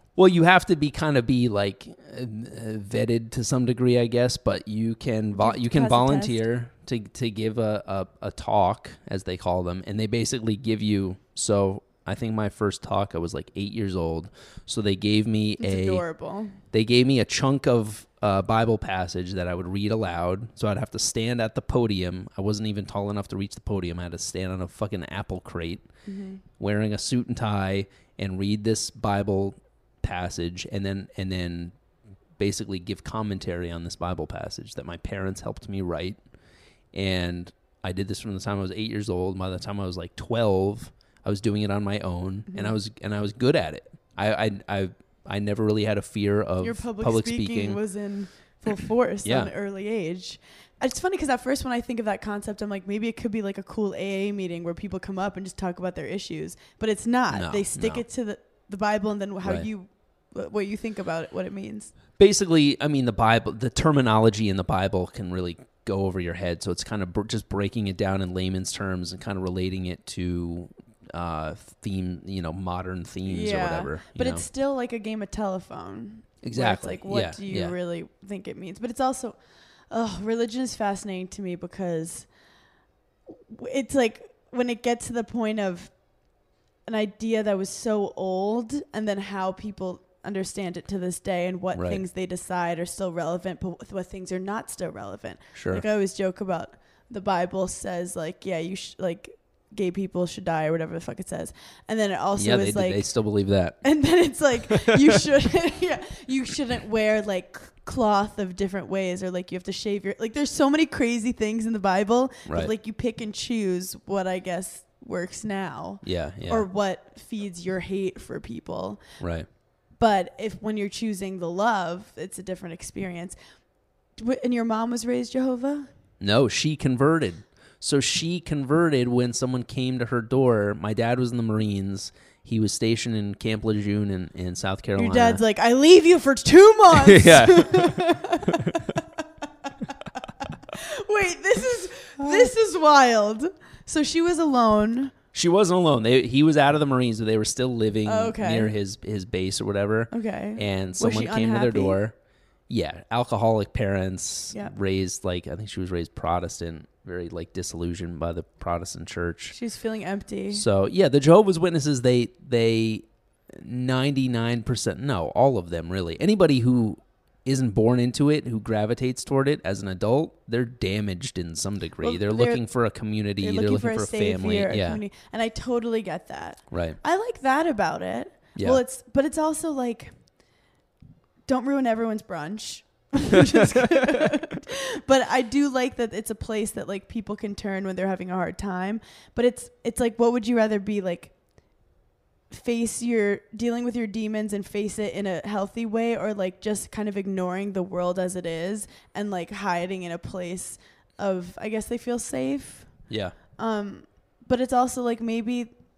Well, you have to be kind of be like uh, uh, vetted to some degree, I guess, but you can vo- you you can pass a test? volunteer to to give a, a a talk as they call them, and they basically give you. So I think my first talk, I was like eight years old, so they gave me It's a adorable. they gave me a chunk of uh, Bible passage that I would read aloud. So I'd have to stand at the podium. I wasn't even tall enough to reach the podium. I had to stand on a fucking apple crate wearing a suit and tie and read this Bible passage and then and then basically give commentary on this Bible passage that my parents helped me write. And I did this from the time I was 8 years old. By the time I was like 12, I was doing it on my own Mm-hmm. and I was and I was good at it. I I I, I never really had a fear of Your public, public, speaking. speaking, was in full force Yeah. at an early age. It's funny because at first, when I think of that concept, I'm like, maybe it could be like a cool AA meeting where people come up and just talk about their issues. But it's not. No, they stick no. it to the, the Bible and then how Right. you, wh- what you think about it, what it means. basically, I mean, the Bible, the terminology in the Bible can really go over your head. So it's kind of br- just breaking it down in layman's terms and kind of relating it to uh theme, you know, modern themes or whatever. you But know? it's still like a game of telephone. where exactly it's like, what yeah, do you yeah. really think it means? But it's also, oh, religion is fascinating to me because w- it's like when it gets to the point of an idea that was so old and then how people understand it to this day and what Right. things they decide are still relevant, but what- what things are not still relevant. sure. Like I always joke about the Bible says like, yeah, you sh- like gay people should die or whatever the fuck it says. And then it also yeah, is they, like they still believe that. and then it's like you should yeah, you shouldn't wear like c- cloth of different ways or like you have to shave your like there's so many crazy things in the Bible Right. but like you pick and choose what I guess works now Yeah, yeah. or what feeds your hate for people right. but if when you're choosing the love it's a different experience Wh- and your mom was raised Jehovah No, she converted. So she converted when someone came to her door. My dad was in the Marines. He was stationed in Camp Lejeune in, in South Carolina. your dad's like I leave you for 2 months yeah. wait this is Uh. this is wild so she was alone She wasn't alone. They, he was out of the Marines, but they were still living Oh, okay. near his his base or whatever. okay And she someone came to their unhappy? door. Yeah, alcoholic parents Yep. raised like I think she was raised Protestant, very like disillusioned by the Protestant church. She's feeling empty. So yeah, the Jehovah's Witnesses they they ninety nine percent no, all of them really. Anybody who isn't born into it, who gravitates toward it as an adult, they're damaged in some degree. Well, they're, they're- looking for a community. You're They're looking, for a, family. savior, a yeah, community. And I totally get that. right. I like that about it. Yeah. Well, it's but it's also like don't ruin everyone's brunch. Just kidding. but I do like that it's a place that like people can turn when they're having a hard time. But it's it's like what would you rather be like face your dealing with your demons and face it in a healthy way or like just kind of ignoring the world as it is and like hiding in a place of I guess they feel safe. Yeah. Um, but it's also like maybe